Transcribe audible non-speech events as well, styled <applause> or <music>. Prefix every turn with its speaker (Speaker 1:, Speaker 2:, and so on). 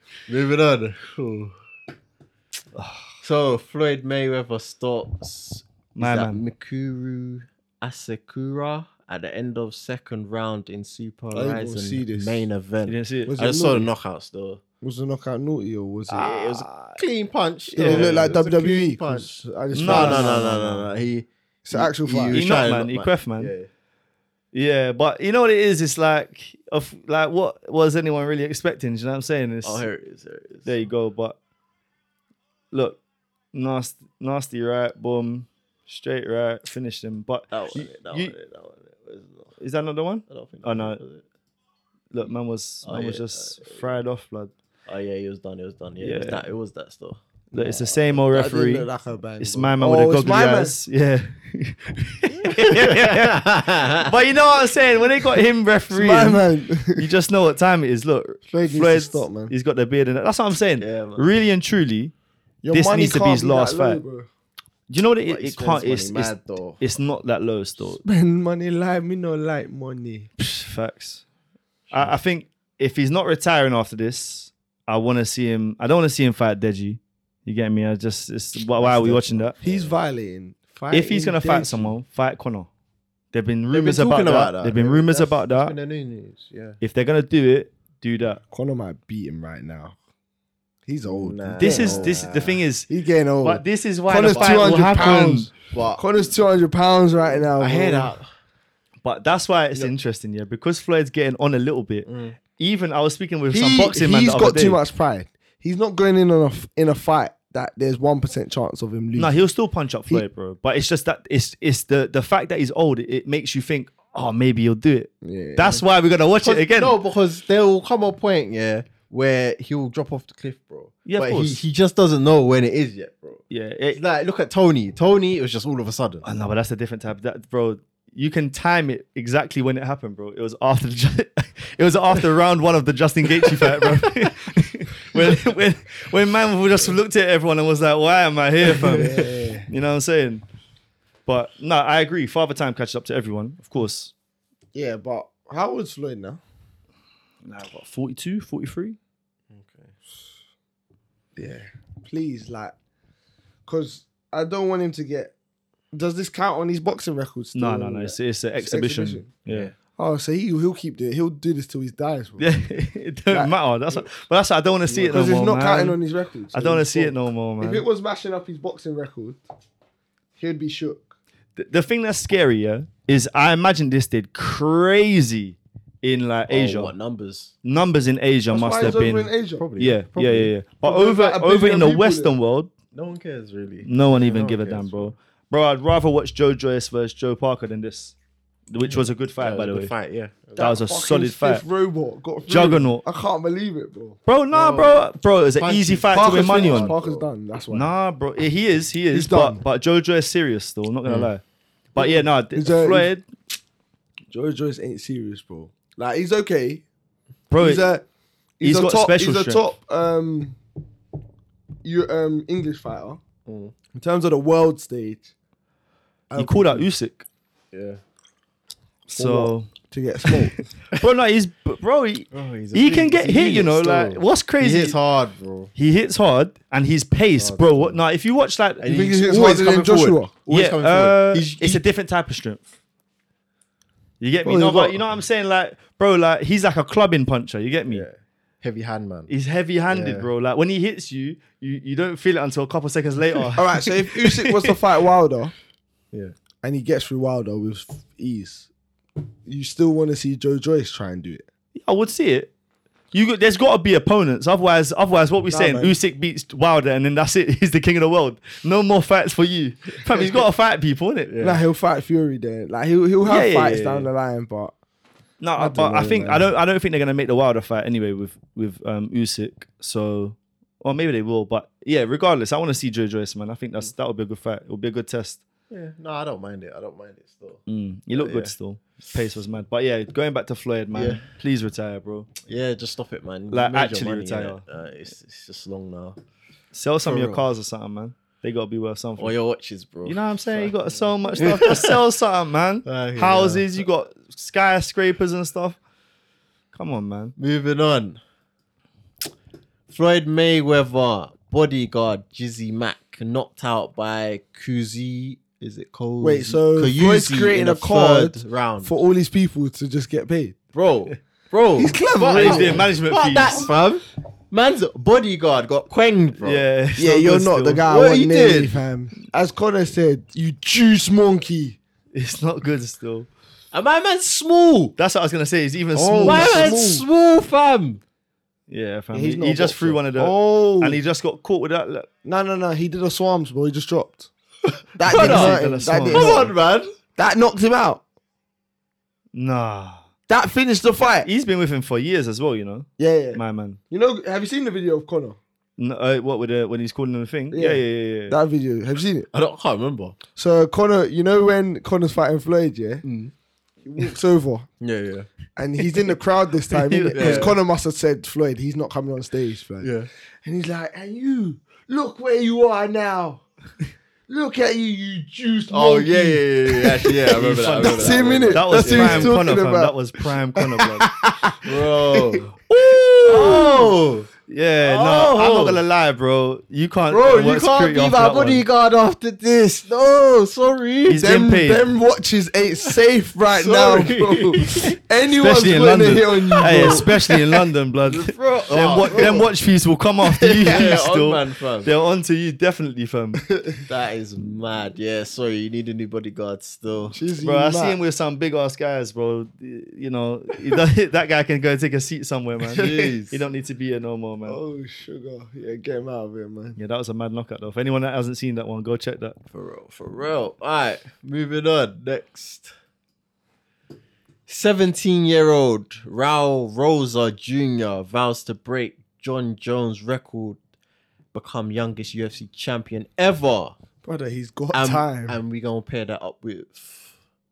Speaker 1: Moving on. <sighs> Ooh. so Floyd Mayweather stops
Speaker 2: My
Speaker 1: is that
Speaker 2: man.
Speaker 1: Mikuru Asakura at the end of second round in Super
Speaker 3: didn't even see
Speaker 1: Rising
Speaker 3: this.
Speaker 1: main event.
Speaker 2: You didn't see it?
Speaker 3: Was
Speaker 1: I
Speaker 3: it
Speaker 1: just saw the
Speaker 3: naughty?
Speaker 1: knockouts though.
Speaker 3: Was the knockout naughty or
Speaker 2: Ah,
Speaker 3: was it?
Speaker 1: it was a clean punch.
Speaker 3: Did Ah. it look like
Speaker 1: was a clean
Speaker 3: WWE?
Speaker 1: punch.
Speaker 3: E, 'Cause I just
Speaker 2: No,
Speaker 1: No,
Speaker 3: found
Speaker 1: no,
Speaker 3: out.
Speaker 1: no, no, no, no. He
Speaker 3: It's an actual
Speaker 1: He-
Speaker 3: fight.
Speaker 2: He
Speaker 1: was
Speaker 2: knocked
Speaker 1: trying to
Speaker 2: man, he
Speaker 1: knock
Speaker 2: quef man. Yeah. but you know what it is? It's like, of like, what was anyone really expecting? Do you know what I'm saying? It's,
Speaker 1: Oh, here it is. Here it is.
Speaker 2: there you go. But look, nasty, nasty right, boom, straight right, finished him. But
Speaker 1: That one.
Speaker 2: you-
Speaker 1: it, That
Speaker 2: you-
Speaker 1: one. it, That one. it. Where's the-
Speaker 2: is that not the one?
Speaker 1: I don't think.
Speaker 2: Oh,
Speaker 1: that
Speaker 2: no.
Speaker 1: was it.
Speaker 2: Look, man was
Speaker 1: Oh,
Speaker 2: man was
Speaker 1: yeah,
Speaker 2: just
Speaker 1: uh,
Speaker 2: fried off, blood.
Speaker 1: Oh yeah, he was done. He was done. Yeah, It, was
Speaker 2: Yeah.
Speaker 1: that, it was that still.
Speaker 2: Look, it's the same old
Speaker 3: That Oh. didn't
Speaker 2: referee.
Speaker 3: look like a bang,
Speaker 2: It's
Speaker 3: bro.
Speaker 2: my man
Speaker 3: Oh,
Speaker 2: with the
Speaker 3: it's my
Speaker 2: goggly
Speaker 3: man.
Speaker 2: eyes.
Speaker 3: <laughs>
Speaker 2: <laughs> Yeah. <laughs> but you know what I'm saying? When they got him refereeing,
Speaker 3: My man. <laughs>
Speaker 2: you just know what time it is. Look,
Speaker 3: Floyd needs to
Speaker 2: Floyd's-
Speaker 3: stop, man.
Speaker 2: He's got the beard, and that's what I'm saying.
Speaker 1: Yeah, man.
Speaker 2: really and truly,
Speaker 3: Your
Speaker 2: This
Speaker 3: money
Speaker 2: needs to be
Speaker 3: can't
Speaker 2: his
Speaker 3: that
Speaker 2: last
Speaker 3: low,
Speaker 2: fight.
Speaker 3: bro.
Speaker 2: do you know what it,
Speaker 1: But
Speaker 2: it,
Speaker 1: he
Speaker 2: it
Speaker 1: spends
Speaker 2: can't?
Speaker 1: money
Speaker 2: It's, it's,
Speaker 1: mad, though.
Speaker 2: it's not that low still.
Speaker 3: Spend money like me, no like money.
Speaker 2: Psh, Facts. I, I think if he's not retiring after this, I want to see him. I don't want to see him fight Deji. You get me? I just it's why, why are we watching that?
Speaker 3: He's violating.
Speaker 2: If
Speaker 3: Fighting
Speaker 2: he's gonna fight
Speaker 3: Deji.
Speaker 2: someone, fight Connor. There've been
Speaker 1: They've been
Speaker 2: rumors
Speaker 1: talking
Speaker 2: about, that. There've been
Speaker 1: Yeah,
Speaker 2: rumors
Speaker 1: that's-
Speaker 2: about
Speaker 1: that's
Speaker 2: that.
Speaker 1: been the new news. Yeah.
Speaker 2: If they're gonna do it, do that.
Speaker 3: Conor might beat him right now. He's old.
Speaker 1: Nah.
Speaker 2: This
Speaker 3: Yeah.
Speaker 2: is this. The thing is,
Speaker 3: He's getting old.
Speaker 2: but this is why
Speaker 3: Connor's
Speaker 2: the fight will
Speaker 3: 200
Speaker 2: happen.
Speaker 3: pounds.
Speaker 1: But
Speaker 3: Connor's 200 pounds right now.
Speaker 1: I hear
Speaker 3: bro.
Speaker 1: that.
Speaker 2: But that's why it's interesting, yeah, because Floyd's getting on a little bit. Even I was speaking with some
Speaker 3: He,
Speaker 2: boxing man.
Speaker 3: has
Speaker 2: the other
Speaker 3: got
Speaker 2: day.
Speaker 3: too much pride. He's not going in on a, f- in a fight that there's 1% chance of him losing.
Speaker 2: No, he'll still punch up Floyd, bro. But it's just that it's it's the the fact that he's old. It, it makes you think, oh, maybe he'll do it.
Speaker 3: Yeah.
Speaker 2: That's why we're gonna watch it again.
Speaker 1: No, because there will come a point, yeah, where he will drop off the cliff, bro.
Speaker 2: Yeah, of
Speaker 1: but
Speaker 2: course.
Speaker 1: He, he just doesn't know when it is yet, bro.
Speaker 2: Yeah,
Speaker 1: It's
Speaker 2: it,
Speaker 1: Like, look at Tony. Tony, it was just all of a sudden.
Speaker 2: I know, Oh, but that's a different type. That bro, you can time it exactly when it happened, bro. It was after the, Ju- <laughs> it was after round one of the Justin Gaethje fight, bro. <laughs> when when when man just looked at everyone and was like, why am I here, fam? You know what I'm saying? But no, I agree. Father time catches up to everyone, of course.
Speaker 3: Yeah, but how old is Floyd now?
Speaker 2: Nah, what, 42, 43?
Speaker 3: Yeah. Please, like, because I don't want him to get. Does this count on his boxing records?
Speaker 2: No,
Speaker 3: still?
Speaker 2: no, no. It's, it's an exhibition.
Speaker 3: exhibition.
Speaker 2: Yeah.
Speaker 3: Oh, so he, he'll keep doing He'll do this till he dies. Bro.
Speaker 2: <laughs> Yeah, it don't
Speaker 3: Like-
Speaker 2: matter. That's what, but that's what I don't want to see it no
Speaker 3: Because
Speaker 2: more.
Speaker 3: it's not
Speaker 2: man.
Speaker 3: counting on his record.
Speaker 2: I
Speaker 3: so
Speaker 2: don't want to
Speaker 3: he's
Speaker 2: see it
Speaker 3: fucked.
Speaker 2: no more, man.
Speaker 3: If it was mashing up his boxing record, he'd be shook.
Speaker 2: the, the thing that's scary, yeah, is I imagine this did crazy in like
Speaker 1: Oh,
Speaker 2: Asia.
Speaker 1: what numbers?
Speaker 2: Numbers in Asia
Speaker 3: That's
Speaker 2: must
Speaker 3: why
Speaker 2: have
Speaker 3: he's
Speaker 2: been.
Speaker 3: over in Asia.
Speaker 1: Probably.
Speaker 2: Yeah, yeah,
Speaker 1: Probably.
Speaker 2: yeah, yeah. But
Speaker 3: Probably
Speaker 2: over
Speaker 3: about a
Speaker 2: over
Speaker 3: billion
Speaker 2: in the
Speaker 3: people
Speaker 2: Western
Speaker 3: then.
Speaker 2: world,
Speaker 1: No one cares, really.
Speaker 2: no one even
Speaker 1: one
Speaker 2: give a damn,
Speaker 1: cares,
Speaker 2: bro. Bro, I'd rather watch Joe Joyce versus Joe Parker than this, which was a good fight,
Speaker 1: Yeah,
Speaker 2: by the
Speaker 1: good
Speaker 2: way.
Speaker 1: fight, yeah.
Speaker 2: That was a
Speaker 3: fucking
Speaker 2: solid
Speaker 3: stiff
Speaker 2: fight.
Speaker 3: Robot got through.
Speaker 2: Juggernaut.
Speaker 3: I can't believe it, bro.
Speaker 2: Bro, nah, bro, bro, it was an
Speaker 1: Punch
Speaker 2: easy
Speaker 1: you.
Speaker 2: fight to
Speaker 3: Parker's
Speaker 2: win money
Speaker 3: finished.
Speaker 2: on.
Speaker 3: Parker's done. That's why.
Speaker 2: Nah, bro, eh, he is, he is.
Speaker 3: He's
Speaker 2: But
Speaker 3: done. Mm.
Speaker 2: but Joe Joyce serious still, not gonna lie. But yeah, no,
Speaker 3: He's a-
Speaker 2: Floyd,
Speaker 3: Joe Joyce ain't serious, bro. Like he's okay.
Speaker 2: bro,
Speaker 3: He's a he's,
Speaker 2: he's
Speaker 3: a
Speaker 2: got
Speaker 3: top
Speaker 2: special
Speaker 3: he's a
Speaker 2: strength.
Speaker 3: top um you um English fighter
Speaker 2: Mm.
Speaker 3: in terms of the world stage
Speaker 2: he called out Usyk.
Speaker 1: Yeah.
Speaker 2: So,
Speaker 3: to get
Speaker 2: <laughs>
Speaker 3: smoked.
Speaker 2: bro, no, he's bro. He,
Speaker 1: Oh, he's a
Speaker 2: he
Speaker 1: big-
Speaker 2: can get
Speaker 1: he's a
Speaker 2: hit,
Speaker 1: unit
Speaker 2: you know.
Speaker 1: still.
Speaker 2: Like, what's
Speaker 1: He
Speaker 2: crazy?
Speaker 1: hits hard, bro.
Speaker 2: He hits hard and his pace, bro. What now? If you watch like,
Speaker 1: And
Speaker 3: you think
Speaker 1: he's
Speaker 3: he hits
Speaker 1: always
Speaker 3: harder than
Speaker 1: coming forward.
Speaker 3: Joshua?
Speaker 1: Always
Speaker 2: yeah,
Speaker 1: coming forward.
Speaker 2: uh,
Speaker 1: He's-
Speaker 2: it's a different type of strength. You get me?
Speaker 3: Bro,
Speaker 2: no,
Speaker 3: he's got-
Speaker 2: but you know what I'm saying, like, bro, like he's like a clubbing puncher. You get me?
Speaker 1: Yeah. Heavy hand, man.
Speaker 2: He's heavy-handed,
Speaker 1: Yeah.
Speaker 2: bro. Like when he hits you, you you don't feel it until a couple seconds
Speaker 1: <laughs>
Speaker 2: later. <laughs>
Speaker 3: All right, so if Usyk was to fight Wilder
Speaker 1: Yeah.
Speaker 3: and he gets through Wilder with ease, you still want to see Joe Joyce try and do it.
Speaker 2: I would see it. You got, there's got to be opponents, otherwise, otherwise, what we
Speaker 3: Nah,
Speaker 2: saying?
Speaker 3: man.
Speaker 2: Usyk beats Wilder, and then that's it. <laughs> He's the king of the world. No more fights for you, fam. He's got to fight people, innit?
Speaker 3: Nah, he'll fight Fury then. Like he'll he'll have
Speaker 2: Yeah, yeah,
Speaker 3: fights
Speaker 2: yeah,
Speaker 3: down
Speaker 2: yeah.
Speaker 3: the line, but
Speaker 2: No,
Speaker 3: I
Speaker 2: I,
Speaker 3: don't
Speaker 2: but I
Speaker 3: know,
Speaker 2: think I
Speaker 3: man.
Speaker 2: don't. I don't think they're gonna make the Wilder fight anyway with with um, Usyk. So, or maybe they will. But yeah, regardless, I want to see Joe Joyce, man. I think that's that would be a good fight. It would be a good test.
Speaker 1: Yeah, no, I don't mind it. I don't mind it still.
Speaker 2: Mm, he looked
Speaker 1: yeah.
Speaker 2: good still. His pace was mad. But yeah, going back to Floyd, man.
Speaker 1: Yeah.
Speaker 2: Please retire, bro.
Speaker 1: Yeah, just stop it, man. You
Speaker 2: Like,
Speaker 1: made your
Speaker 2: actually retire.
Speaker 1: innit? Uh, it's, it's just long now.
Speaker 2: Sell some
Speaker 1: For
Speaker 2: of your
Speaker 1: real.
Speaker 2: cars or something, man. They gotta be worth something.
Speaker 1: Or your watches, bro.
Speaker 2: You know what I'm saying? You got so much stuff to
Speaker 3: <laughs>
Speaker 2: sell something, man.
Speaker 1: Ah, yeah.
Speaker 2: Houses, you got skyscrapers and stuff. Come on, man.
Speaker 1: Moving on. Floyd Mayweather, bodyguard Jizzy Mack, knocked out by Kuzi. Is it called?
Speaker 3: Wait, so Floyd's creating a card
Speaker 2: Um,
Speaker 1: round.
Speaker 3: for all these people to just get paid.
Speaker 1: <laughs> bro, bro. He's
Speaker 3: clever,
Speaker 2: But
Speaker 3: Wow.
Speaker 2: he's doing management
Speaker 1: Fuck
Speaker 2: fees.
Speaker 1: that, fam. Man's bodyguard got quanged, bro.
Speaker 2: Yeah, it's
Speaker 3: Yeah,
Speaker 2: not
Speaker 3: you're
Speaker 2: good
Speaker 3: not the
Speaker 2: still.
Speaker 3: guy I
Speaker 1: What
Speaker 3: want
Speaker 1: he
Speaker 3: near me,
Speaker 1: did?
Speaker 3: fam. As Connor said, you juice monkey.
Speaker 2: <laughs> It's not good still.
Speaker 1: And my man's small.
Speaker 2: That's what I was gonna say. He's
Speaker 3: Oh,
Speaker 2: even smaller.
Speaker 1: My
Speaker 3: He's
Speaker 1: man's small, fam.
Speaker 2: Yeah, fam.
Speaker 3: He's
Speaker 2: he
Speaker 3: not
Speaker 2: he
Speaker 3: a
Speaker 2: just
Speaker 3: boxer.
Speaker 2: threw one of the,
Speaker 3: Oh,
Speaker 2: and he just got caught with that. Look.
Speaker 3: no, no, no. He did a swamps, bro. He just
Speaker 2: <laughs>
Speaker 3: dropped. That
Speaker 1: Brother.
Speaker 3: didn't hurt
Speaker 2: He did
Speaker 3: him. That,
Speaker 2: a
Speaker 3: didn't
Speaker 2: swamp.
Speaker 1: Come
Speaker 3: hurt
Speaker 1: on,
Speaker 3: him.
Speaker 1: man.
Speaker 3: that knocked him out.
Speaker 2: Nah,
Speaker 3: That finished the fight.
Speaker 2: he's been with him for years as well. You know,
Speaker 3: Yeah, yeah.
Speaker 2: my man.
Speaker 3: You know, have you seen the video of Connor?
Speaker 2: No, uh, what with the when he's calling him a thing? Yeah, yeah,
Speaker 3: Yeah.
Speaker 2: yeah. yeah,
Speaker 3: That video. Have you seen it?
Speaker 1: I don't can't remember.
Speaker 3: So Connor, you know when Connor's fighting Floyd, yeah, he walks over
Speaker 1: Yeah, yeah,
Speaker 3: and he's in the crowd
Speaker 2: <laughs>
Speaker 3: this time because
Speaker 1: Yeah.
Speaker 3: Connor must have said Floyd, he's not coming on stage, Floyd. And he's like, and you, look where you are
Speaker 2: <laughs>
Speaker 3: now. Look at you, you juiced
Speaker 1: Oh
Speaker 3: monkey."
Speaker 1: yeah, yeah, yeah, yeah. Actually, yeah, I remember that. I remember
Speaker 3: That's
Speaker 1: that, I
Speaker 3: him,
Speaker 1: remember
Speaker 3: innit?
Speaker 2: That was
Speaker 3: That's who he's
Speaker 2: prime
Speaker 3: talking
Speaker 2: Connor, fam.
Speaker 3: about.
Speaker 2: That was prime
Speaker 3: <laughs>
Speaker 2: Connor, blood.
Speaker 1: that. bro.
Speaker 3: Oh,
Speaker 2: Yeah, no, I'm
Speaker 1: Oh.
Speaker 2: not gonna lie, bro. You can't, uh,
Speaker 3: bro,
Speaker 2: work
Speaker 3: you can't
Speaker 2: security
Speaker 3: be my
Speaker 2: after that one.
Speaker 3: bodyguard after this. No, sorry.
Speaker 2: He's
Speaker 3: them,
Speaker 2: getting paid.
Speaker 3: them watches ain't safe right now,
Speaker 2: <laughs>
Speaker 1: Sorry.
Speaker 3: bro. Anyone's
Speaker 2: Especially in
Speaker 3: going to
Speaker 2: London,
Speaker 3: hit on you, bro.
Speaker 2: hey, especially in London, blood.
Speaker 1: Bro,
Speaker 2: them, wa- them watch fees will come after you.
Speaker 1: Yeah,
Speaker 2: still.
Speaker 1: on man, fam.
Speaker 2: They're onto you, definitely, fam.
Speaker 1: That is mad. Yeah, sorry, you need a new bodyguard still.
Speaker 3: Jeez,
Speaker 2: Bro,
Speaker 3: you
Speaker 2: I
Speaker 3: mad.
Speaker 2: see him with some big ass guys, bro. You know, he don't- <laughs> that guy can go take a seat somewhere, man.
Speaker 1: Jeez.
Speaker 2: He don't need to be here no more, man.
Speaker 3: Oh, sugar. Yeah, get him out of here, man.
Speaker 2: Yeah, that was a mad knockout, though. If anyone that hasn't seen that one, go check that.
Speaker 1: For real, for real. All right, moving on. Next. 17 year old Raul Rosa Jr. vows to break John Jones' record, become youngest UFC champion ever.
Speaker 3: Brother, he's got
Speaker 2: Um,
Speaker 1: and,
Speaker 3: time.
Speaker 1: And we're gonna pair that up with